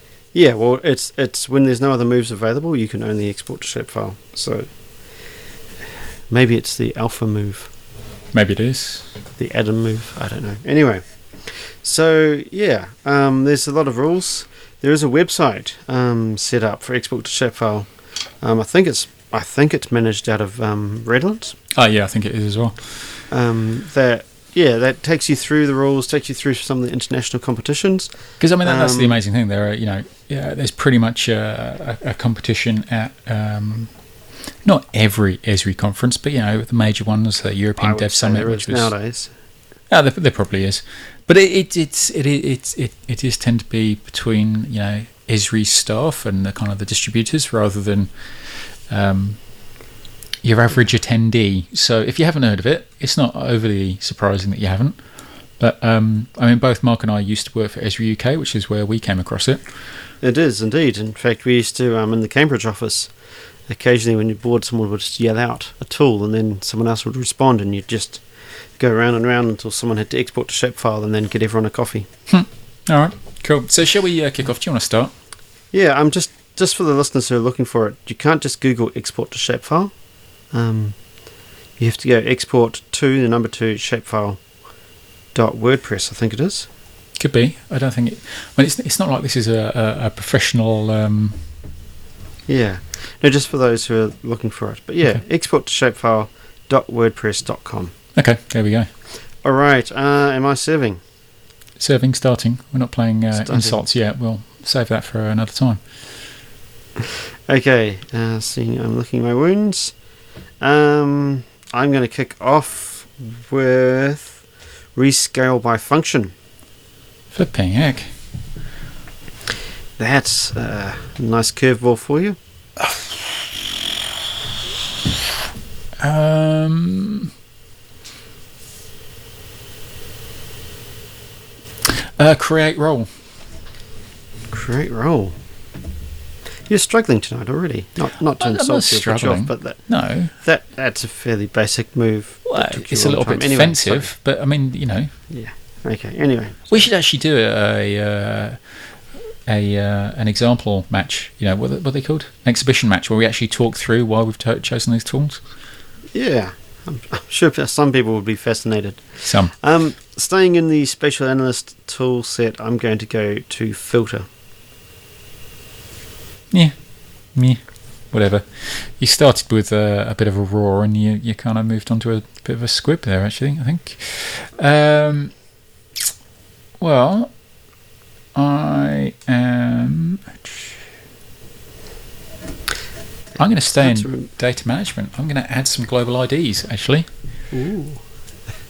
Yeah, well, it's it's when there's no other moves available, you can only export to shapefile. So maybe it's the alpha move. Maybe it is. the Adam move. I don't know. Anyway, so yeah, um, there's a lot of rules. There is a website um, set up for export to shapefile. Um, I think it's I think it's managed out of um, Redlands. Oh, yeah, I think it is as well. Um, that yeah, that takes you through the rules, takes you through some of the international competitions. Because I mean, that, that's the Um, amazing thing. There are, you know, yeah, there's pretty much a, a, a competition at um, not every E ESRI conference, but you know, the major ones, the I European would Dev say Summit, there which is was nowadays. Yeah, there, there probably is, but it it it's, it it it's- it it is tend to be between you know Esri staff and the kind of the distributors rather than um, your average attendee. So if you haven't heard of it, it's not overly surprising that you haven't. But um, I mean, both Mark and I used to work for Esri UK, which is where we came across it. It is indeed. In fact, we used to um, in the Cambridge office. Occasionally, when you're bored, someone would just yell out a tool, and then someone else would respond, and you'd just go round and round until someone had to export to shapefile, and then get everyone a coffee. All right, cool. So shall we uh, kick off? Do you want to start? Yeah, I'm just just for the listeners who are looking for it. You can't just Google export to shapefile. Um, you have to go export to the number two shapefile. Dot WordPress, I think it is. Could be. I don't think. It, I mean, it's it's not like this is a a, a professional. Um, Yeah. No, just for those who are looking for it. But yeah, export to shapefile. Dot wordpress.com. okay, there we go. All right. Uh, am I serving? Serving, starting. We're not playing uh, Starting. insults yet. We'll save that for another time. Okay. Uh, seeing I'm looking my wounds. Um, I'm going to kick off with rescale by function. Flipping heck. That's uh, a nice curveball for you. Um, uh, create role. Great roll. You're struggling tonight already. Not not to I'm not insult you, but, struggling. you're- but that, No, that that's a fairly basic move. that well, took you it's a long little bit time. Anyway, defensive, but I mean, you know, sorry. Okay. Anyway. we should actually do a a, uh, a uh, an example match. You know, what are, what are they called? An exhibition match where we actually talk through why we've to- chosen these tools. Yeah. I'm, I'm sure some people would be fascinated. Some Um, staying in the spatial analyst tool set, I'm going to go to filter. meh, whatever. You started with uh, a, a bit of a roar, and you you kind of moved on to a bit of a squib there. Actually, I think. Um, well, I am. I'm going to stay That's in right. data management. I'm going to add some global IDs actually. Ooh.